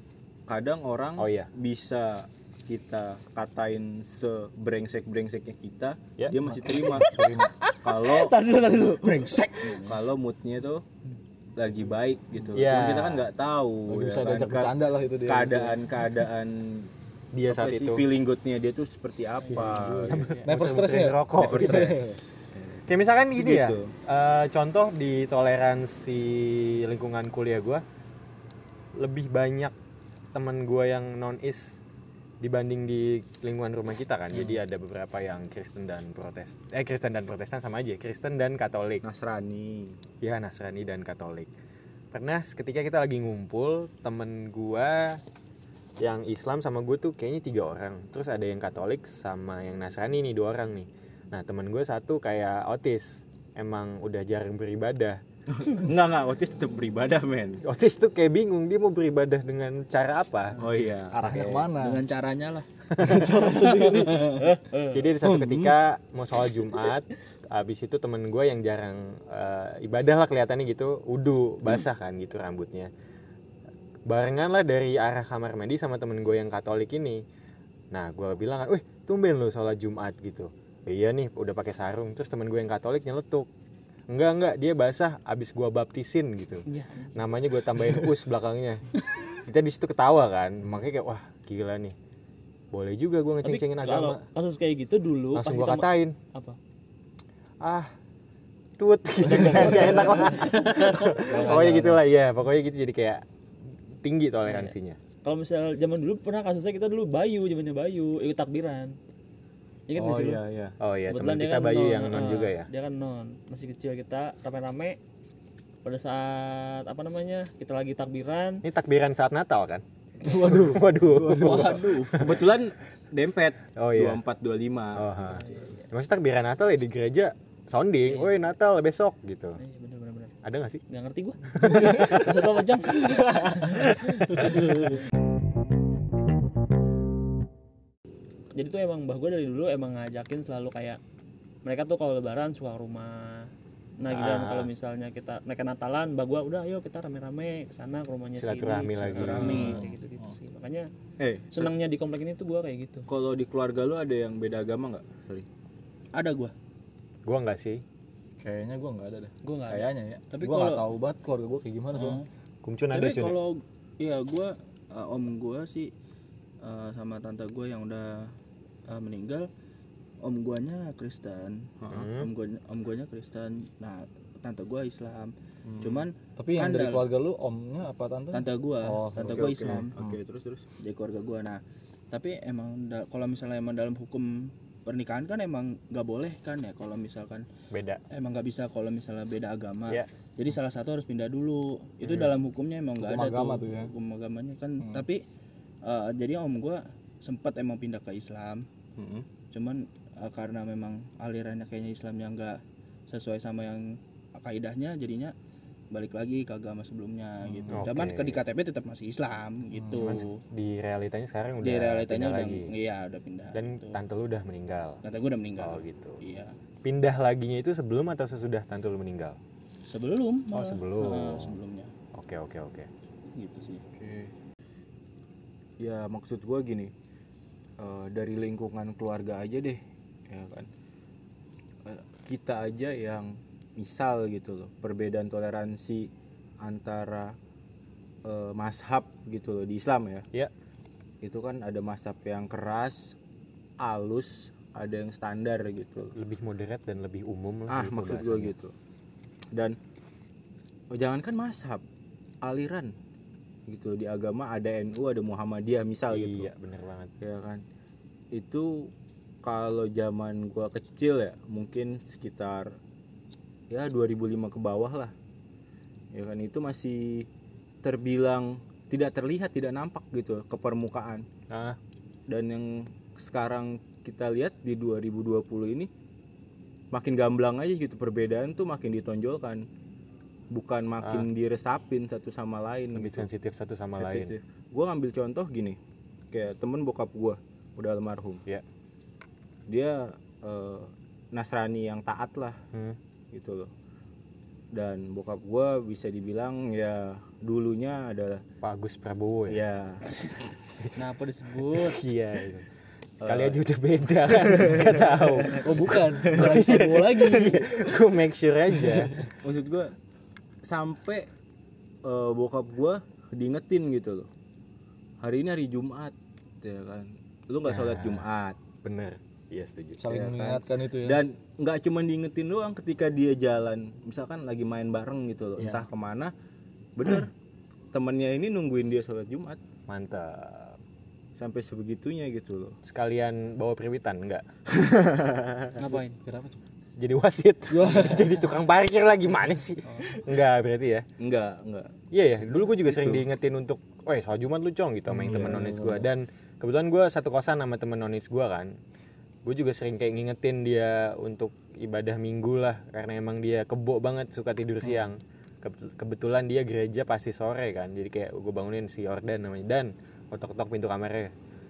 Kadang orang Oh, iya. bisa kita katain sebrengsek-brengseknya kita, Ya. dia masih terima. Kalau tahan dulu tahan dulu kalau moodnya tuh lagi baik gitu. Iya. Cuman Kita kan nggak tahu. Lagi ya bisa kan? diajak Ka- bercanda lah itu dia keadaan-keadaan dia Ya, saat apa sih, itu feeling goodnya dia tuh seperti apa. Never stress ya? rokok Never gitu. stress. kayak misalkan gini ya Gitu. eh, contoh di toleransi lingkungan kuliah gua lebih banyak teman gua yang non is dibanding di lingkungan rumah kita kan jadi ada beberapa yang Kristen dan Protest eh Kristen dan Protestan sama aja Kristen dan Katolik Nasrani. ya Nasrani dan Katolik pernah ketika kita lagi ngumpul temen gua yang Islam sama gue tuh kayaknya tiga orang terus ada yang Katolik sama yang Nasrani nih dua orang nih nah temen gue satu kayak otis emang udah jarang beribadah Enggak enggak, otis tetap beribadah, men. otis tuh kayak bingung dia mau beribadah dengan cara apa Oh iya. arahnya kemana dengan caranya lah jadi Oh, di satu hmm. ketika mau sholat Jumat abis itu temen gue yang jarang eh, ibadah lah kelihatannya gitu udu basah kan gitu rambutnya barengan lah dari arah kamar mandi sama temen gue yang katolik ini nah gue bilang kan wih tumben lo sholat Jumat gitu iya nih udah pakai sarung terus temen gue yang katolik nyeletuk enggak enggak dia basah abis gue baptisin gitu Iya. namanya gue tambahin us belakangnya kita di situ ketawa kan makanya kayak wah gila nih boleh juga gue Tapi ngeceng-cengin agama kalau kasus kayak gitu dulu langsung gue pas kita ma- katain apa? ah tut gitu kan gak enak lah pokoknya gitulah iya pokoknya gitu jadi kayak tinggi toleransinya Kalau misal zaman dulu pernah kasusnya kita dulu Bayu, zamannya Bayu ikut takbiran. Ingat nggak Oh sih lu? iya iya. oh iya Kebetulan teman dia kita kan Bayu yang non eh, juga ya Dia kan non, masih kecil kita rame-rame pada saat apa namanya kita lagi takbiran ini takbiran saat Natal kan waduh waduh, waduh Kebetulan dempet Oh, iya. 2425. Oh, ha. maksudnya takbiran Natal ya di gereja sounding woi Natal besok gitu eh, bener bener bener ada gak sih nggak ngerti gua Maksud apa jam jadi tuh emang mbah gua dari dulu emang ngajakin selalu kayak mereka tuh kalau lebaran suka ke rumah nah gitu Ah. kalau misalnya kita mereka Natalan mbah gua udah ayo kita rame-rame ke sana ke rumahnya Silaturahmi lagi. Hmm. gitu gitu sih makanya Eh, senangnya di komplek ini tuh gua kayak gitu kalau di keluarga lu ada yang beda agama nggak? Sorry. ada gua gua nggak sih kayaknya gue nggak ada deh gua nggak ada. kayaknya ya Tapi tapi gue nggak kalau- tahu banget keluarga gue kayak gimana soalnya kumcun ada tapi cun ya? kalau iya gua eh, om gua sih eh, sama tante gua yang udah eh, meninggal om guanya Kristen om gua om guanya Kristen nah tante gua Islam Hmm. cuman tapi yang kan dari dalam- keluarga lu omnya apa tante tante gua Oh, tante Oke, gua oke. Hmm. Islam Oke, terus terus. dari keluarga gua nah tapi emang da- kalau misalnya emang dalam hukum pernikahan kan emang nggak boleh kan ya kalau misalkan beda emang nggak bisa kalau misalnya beda agama Iya. jadi salah satu harus pindah dulu itu dalam hukumnya emang nggak Hukum ada agama tuh, tuh ya. hukum agamanya kan Hmm. tapi eh, jadi om gua sempat emang pindah ke Islam Hmm. Mm-mm. cuman eh, karena memang alirannya kayaknya Islamnya nggak sesuai sama yang kaidahnya jadinya balik lagi ke agama sebelumnya gitu Hmm, oke. Hmm, cuman ke di KTP tetap masih Islam gitu cuman di realitanya sekarang udah di realitanya beda udah lagi iya udah pindah dan tante lu udah meninggal kata gue udah meninggal oh gitu iya pindah laginya itu sebelum atau sesudah tante lu meninggal sebelum Oh, malah. sebelum. Nah, sebelumnya oke oke oke gitu sih Ya maksud gua gini, eh, dari lingkungan keluarga aja deh, ya kan. Eh, kita aja yang misal gitu loh, perbedaan toleransi antara eh, mazhab gitu loh di Islam ya. ya Itu kan ada mazhab yang keras, alus, ada yang standar gitu. loh. lebih moderat dan lebih umum lah Ah gitu maksud bahasanya. gue gitu. Dan oh, jangankan mashab, aliran gitu di agama ada NU ada Muhammadiyah misal gitu. iya bener banget Ya kan. Itu kalau zaman gua kecil ya mungkin sekitar ya 2005 ke bawah lah. Ya kan itu masih terbilang tidak terlihat tidak nampak gitu ke permukaan ah dan yang sekarang kita lihat di 2020 ini makin gamblang aja gitu perbedaan tuh makin ditonjolkan bukan makin diresapin satu sama lain lebih gitu. sensitif satu Ah. sama lain Gue ngambil contoh gini kayak temen bokap gue udah almarhum ya dia eh, Nasrani yang taat lah Hmm. gitu loh dan bokap gue bisa dibilang ya dulunya adalah Pak Agus Prabowo ya ya nah apa disebut iya itu. kali aja udah beda kan nggak tahu oh bukan Bukan Prabowo lagi gue make sure aja maksud gue sampai eh, bokap gue diingetin gitu loh hari ini hari Jumat ya kan lu nggak Nah. sholat Jumat bener iya setuju saling Ya kan? mengingatkan itu ya dan nggak cuma diingetin doang ketika dia jalan misalkan lagi main bareng gitu loh Iya. entah kemana bener temennya ini nungguin dia sholat Jumat mantap sampai sebegitunya gitu loh sekalian bawa perwitan enggak ngapain kenapa Cuk? jadi wasit jadi tukang parkir lagi mana sih enggak berarti ya enggak enggak Iya ya, dulu gue juga sering diingetin untuk, "Woi, soal Jumat lu cong" gitu sama yang temen nonis gue dan kebetulan gue satu kosan sama temen nonis gue kan. Gue juga sering kayak ngingetin dia untuk ibadah minggu lah karena emang dia kebo banget suka tidur siang. Kebet- Kebetulan dia gereja pasti sore kan. Jadi kayak gue bangunin si Jordan namanya dan otok-otok pintu kamarnya.